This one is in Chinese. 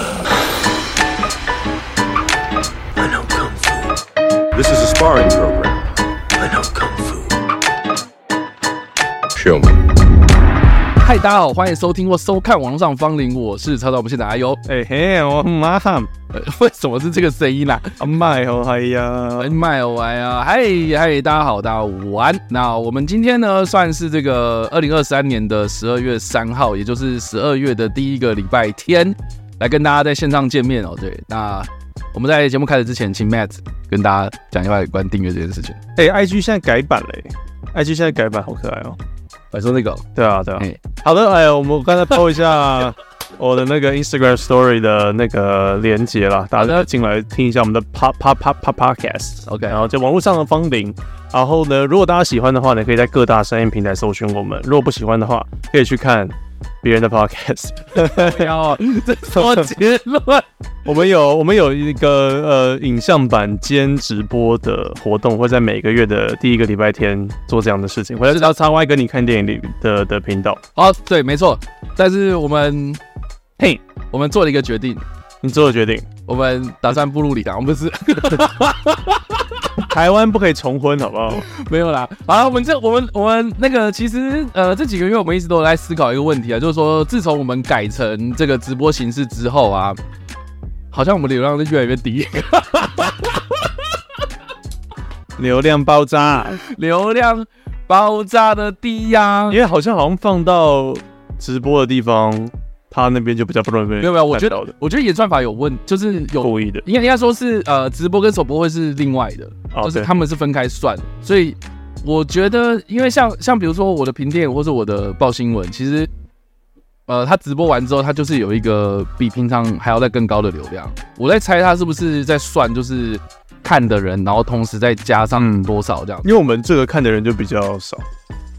sparring program. I know kung fu. Show me. 嗨，大家好，欢迎收听或收看《网络上芳龄》，我是超超，我们现在阿优。诶嘿，我唔啱喊，呃 为什么是这个声音啦？唔係好係啊，麦歪啊！嗨嗨，大家好，大家午安。那我们今天呢，算是这个二零二三年的十二月三号，也就是十二月的第一个礼拜天，来跟大家在线上见面哦。对，那我们在节目开始之前，请 Matt 跟大家讲一下有关订阅这件事情。诶 i g 现在改版嘞、i g 现在改版好可爱哦、我说那个，对啊，对啊。 哎好的，哎、我们刚才 PO 一下 我的那个 Instagram Story 的那个连接啦，大好家的进来听一下我们的 Pop Pop Pop Pop Podcast。 OK 然后在网络上的芳龄。然后呢，如果大家喜欢的话呢，可以在各大商业平台搜寻我们；如果不喜欢的话，可以去看别人的 Podcast。不要，这什么结论？我们有我们有一个呃影像版兼直播的活动，会在每个月的第一个礼拜天做这样的事情，会是在的到叉 Y 跟你看电影里的的频道。哦，对，没错。但是我们，嘿，我们做了一个决定，你做了决定，我们打算步入礼堂，我们不是 台湾不可以重婚，好不好？没有啦。好了，我们这我们我们那个其实呃这几个月我们一直都有在思考一个问题啊，就是说自从我们改成这个直播形式之后啊，好像我们流量是越来越低， 流量爆 炸，流量爆炸的低啊呀、因为好像好像放到直播的地方，他那边就比较不容易被没有没有，我觉看得到的哦我觉得演算法有问，就是有。故意的应该应该说是呃，直播跟首播会是另外的，哦，就是对，他们是分开算，所以我觉得，因为像像比如说我的评电或是我的报新闻，其实呃，他直播完之后，他就是有一个比平常还要再更高的流量。我在猜他是不是在算，就是看的人，然后同时再加上嗯多少这样。因为我们这个看的人就比较少，